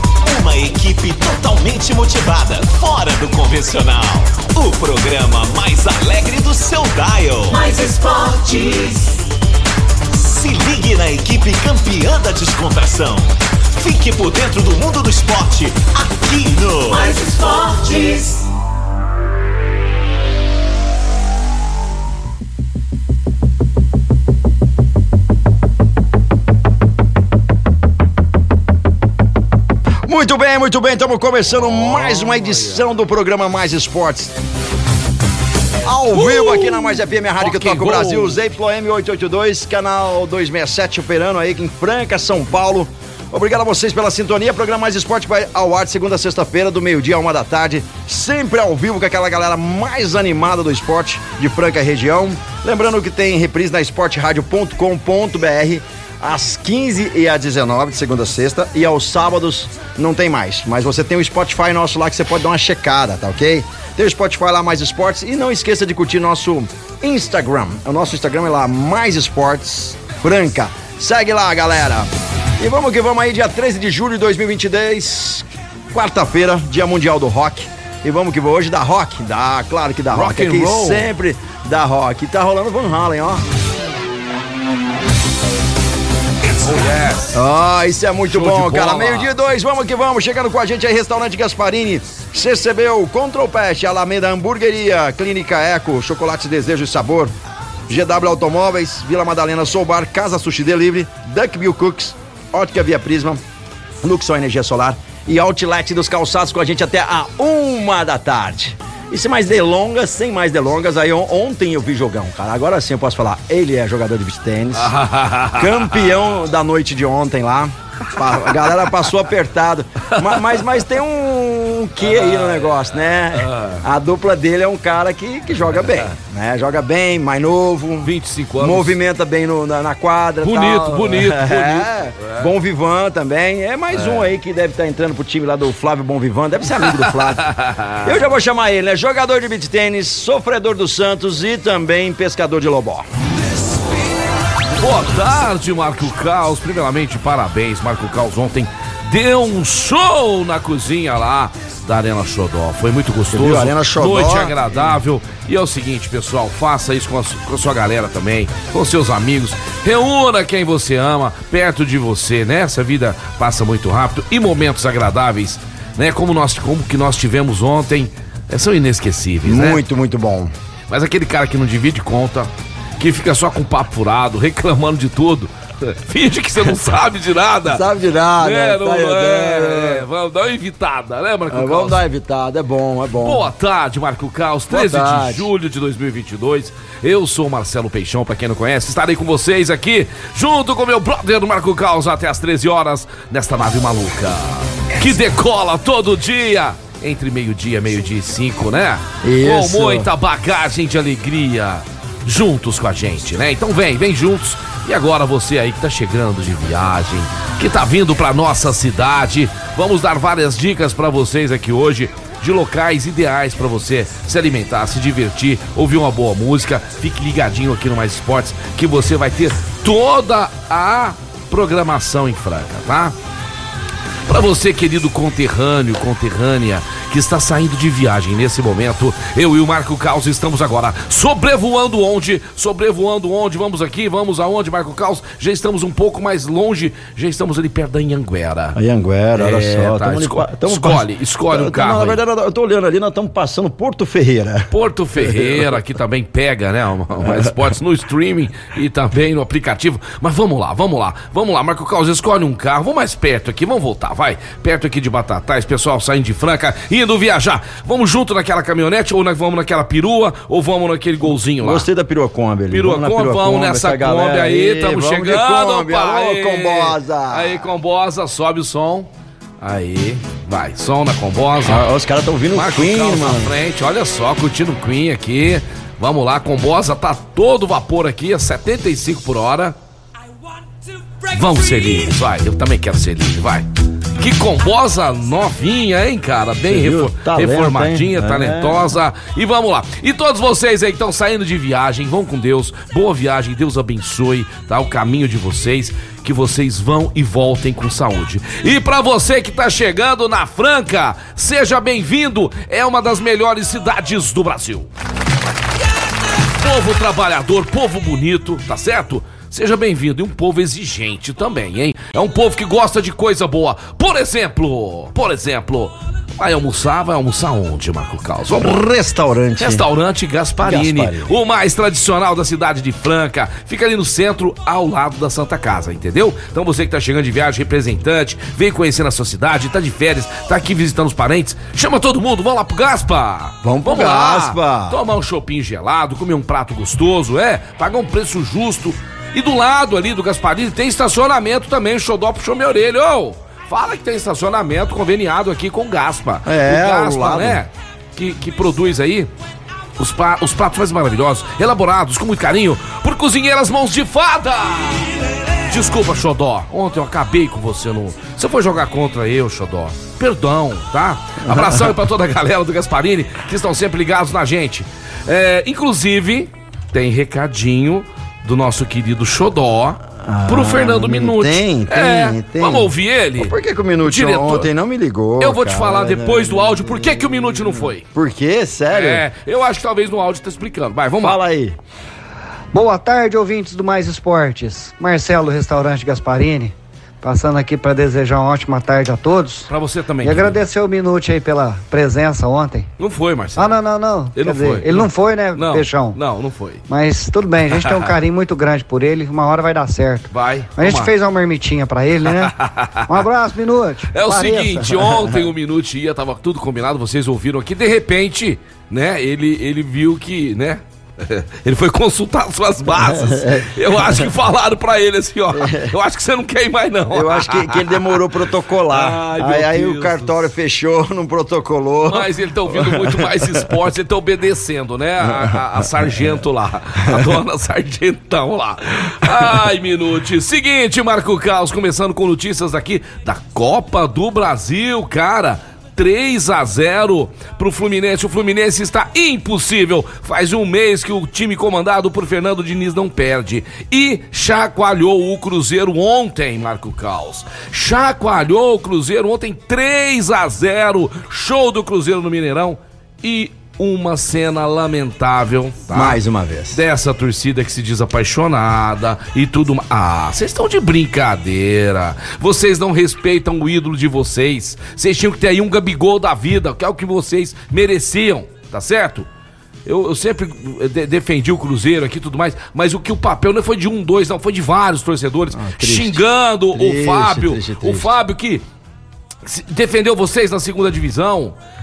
Uma equipe totalmente motivada, fora do convencional. O programa mais alegre do seu dial. Mais esportes. Se ligue na equipe campeã da descontração. Fique por dentro do mundo do esporte, aqui no Mais esportes. Muito bem, muito bem. Estamos começando mais uma edição do programa Mais Esportes. Ao vivo aqui na Mais FM, a rádio que toca o. Brasil, ZYM 882, canal 267, operando aí em Franca, São Paulo. Obrigado a vocês pela sintonia. Programa Mais Esporte vai ao ar de segunda a sexta-feira, do meio-dia a uma da tarde. Sempre ao vivo com aquela galera mais animada do esporte de Franca e região. Lembrando que tem reprise na esporteradio.com.br às 15 e às 19, de segunda a sexta, e aos sábados não tem mais. Mas você tem o Spotify nosso lá que você pode dar uma checada, tá ok? Tem o Spotify lá, Mais Esportes, e não esqueça de curtir nosso Instagram. O nosso Instagram é lá, Mais Esportes Franca. Segue lá, galera. E vamos que vamos aí, dia 13 de julho de 2022, quarta-feira, dia mundial do rock. E vamos que vamos hoje da rock, dá, claro que dá rock, Rock and aqui roll. sempre dá rock. Tá rolando Van Halen, ó. Ah, isso é muito Show bom, cara. Meio-dia dois, vamos que vamos. Chegando com a gente aí, Restaurante Gasparini, CCBU, Control Pest, Alameda Hamburgueria, Clínica Eco, Chocolate Desejo e Sabor, GW Automóveis, Vila Madalena Soul Bar, Casa Sushi Delivery, Duckbill Cooks, Ótica Via Prisma, Luxor Energia Solar e Outlet dos Calçados com a gente até a uma da tarde. E sem mais delongas, sem mais delongas, aí on- ontem eu vi jogão, cara. Agora sim eu posso falar, ele é jogador de beach tênis, campeão da noite de ontem lá. A galera passou apertado. Ma- Mas, mas, tem um quê aí no negócio, né? A dupla dele é um cara que, que joga bem, né? Joga bem, mais novo. 25 anos. Movimenta bem no- na, na quadra. Bonito, tal. bonito, É, Bom Vivan também. É mais um aí que deve estar entrando pro time lá do Flávio Bom Vivan. Deve ser amigo do Flávio. Eu já vou chamar ele, né? Jogador de beat tênis, sofredor do Santos e também pescador de lobó. Boa tarde, Marco Caos. Primeiramente, parabéns, Marco Caos. Ontem deu um show na cozinha lá da Arena Xodó. Foi muito gostoso. viu? Arena Xodó. Noite agradável. E é o seguinte, pessoal, faça isso com a, com a sua galera também, com seus amigos. Reúna quem você ama perto de você, né? Essa vida passa muito rápido e momentos agradáveis, né? Como nós, como que nós tivemos ontem, eh, são inesquecíveis, né? Muito, muito bom. Mas aquele cara que não divide conta, que fica só com papo furado, reclamando de tudo, finge que você não sabe de nada. Sabe de nada. É, não tá é, é. é, Vamos dar uma evitada, né, Marco Ah, Caos? Vamos dar uma evitada, é bom, é bom. Boa tarde, Marco Caos. Boa 13 de julho de 2022. Eu sou o Marcelo Peixão, pra quem não conhece. Estarei com vocês aqui, junto com meu brother Marco Caos, até às 13 horas, nesta nave maluca. Que decola todo dia. Entre meio-dia, meio-dia e cinco, né? Isso. Com muita bagagem de alegria. Juntos com a gente, né? Então vem, vem juntos. E agora você aí que tá chegando de viagem, que tá vindo pra nossa cidade, vamos dar várias dicas pra vocês aqui hoje de locais ideais pra você se alimentar, se divertir, ouvir uma boa música. Fique ligadinho aqui no Mais Esportes que você vai ter toda a programação em Franca, tá? Pra você, querido conterrâneo, conterrânea, que está saindo de viagem nesse momento, eu e o Marco Caos estamos agora sobrevoando onde? Sobrevoando onde? Vamos aqui, vamos aonde, Marco Caos? Já estamos um pouco mais longe, já estamos ali perto da Anhanguera. Aí, Anguera, olha É, só. tá, tamo ali esco- tamo escolhe, escolhe um carro Na verdade, eu tô olhando ali, nós estamos passando Porto Ferreira. Porto Ferreira, que também pega, né? o Mais esportes no streaming e também no aplicativo. Mas vamos lá, vamos lá, vamos lá, Marco Caos, escolhe um carro, vamos mais perto aqui, vamos voltar, vai. Perto aqui de Batatais, pessoal saindo de Franca, indo viajar. Vamos junto naquela caminhonete, ou nós vamos naquela perua, ou vamos naquele golzinho lá? Gostei da perua Kombi ali. Perua na Kombi, vamos nessa essa Kombi aí, estamos vamos chegando, Kombi, opa, Alô, aí. Combosa. Aí, Combosa, sobe o som. Aí, vai, som na Combosa. Ah, os caras estão vindo Marco Queen, na mano. frente, olha só, curtindo o Queen aqui. Vamos lá, Combosa tá todo vapor aqui, a 75 por hora. Vamos ser livres, vai. Eu também quero ser livre, vai. Que combosa novinha, hein, cara? Bem refor- Talento, reformadinha, hein? É. talentosa. E vamos lá. E todos vocês aí que estão saindo de viagem, vão com Deus. Boa viagem, Deus abençoe, tá? O caminho de vocês. Que vocês vão e voltem com saúde. E pra você que tá chegando na Franca, seja bem-vindo. É uma das melhores cidades do Brasil. Povo trabalhador, povo bonito, tá certo? Seja bem-vindo. E um povo exigente também, hein? É um povo que gosta de coisa boa. Por exemplo, por exemplo, vai almoçar, vai almoçar onde, Marco Caos? Vamos. Restaurante. Restaurante Gasparini, Gasparini. o mais tradicional da cidade de Franca. Fica ali no centro, ao lado da Santa Casa, entendeu? Então você que tá chegando de viagem, representante, vem conhecer a sua cidade, tá de férias, tá aqui visitando os parentes, chama todo mundo, vamos lá pro Gaspa! Vamos pro lá, Gaspa. Tomar um chopinho gelado, comer um prato gostoso, é, pagar um preço justo. E do lado ali do Gasparini tem estacionamento também, o Xodó puxou minha orelha, ô! Fala que tem estacionamento conveniado aqui com o Gaspa. É, o Gaspa, lado. né? Que, que produz aí os, pa- os pratos mais maravilhosos, elaborados com muito carinho por cozinheiras mãos de fada. Desculpa, Xodó. Ontem eu acabei com você no. Você foi jogar contra eu, Xodó. Perdão, tá? Abração aí pra toda a galera do Gasparini que estão sempre ligados na gente. É, inclusive, tem recadinho do nosso querido Xodó pro Fernando Minuti. Ah, tem, tem, É, tem. Vamos ouvir ele? Por que, que o Minuto Diretor. ontem não me ligou? Eu vou te cara? falar depois do áudio por que, que o Minuti não foi. Por quê? Sério? É, eu acho que talvez no áudio tá explicando. Vai, vamos Fala lá. aí. Boa tarde, ouvintes do Mais Esportes. Marcelo, Restaurante Gasparini. Passando aqui para desejar uma ótima tarde a todos. Pra você também. E agradecer o Minute aí pela presença ontem. Não foi, Marcelo. Ah, não, não, não. Ele não Quer dizer, foi. Ele não foi, né, Não, Peixão? não, não foi. Mas tudo bem, a gente tem um carinho muito grande por ele. Uma hora vai dar certo. Vai. A gente lá. fez uma marmitinha pra ele, né? Um abraço, Minute. É o Pareça. seguinte, ontem o Minute ia, tava tudo combinado, vocês ouviram aqui, de repente, né, ele, ele viu que, né, ele foi consultar suas bases. Eu acho que falaram pra ele assim, ó, eu acho que você não quer ir mais não. Eu acho que, que ele demorou protocolar. Ai, aí aí o cartório fechou, não protocolou. Mas ele tá ouvindo muito mais esporte, ele tá obedecendo, né? A, a- a sargento lá, a dona sargentão lá. Ai, minute. Seguinte, Marco Caos, começando com notícias aqui da Copa do Brasil, cara. 3 a 0 pro Fluminense. O Fluminense está impossível. Faz um mês que o time comandado por Fernando Diniz não perde. E chacoalhou o Cruzeiro ontem, Marco Caos. Chacoalhou o Cruzeiro ontem 3 a 0 Show do Cruzeiro no Mineirão. E uma cena lamentável. tá? Mais uma vez. Dessa torcida que se diz apaixonada e tudo mais. Ah, vocês estão de brincadeira. Vocês não respeitam o ídolo de vocês. Vocês tinham que ter aí um Gabigol da vida, que é o que vocês mereciam, tá certo? Eu, eu sempre de- defendi o Cruzeiro aqui e tudo mais, mas o que o papel não foi de um, dois, não, foi de vários torcedores triste. xingando Triste, o Fábio. triste, O. Fábio que defendeu vocês na segunda divisão.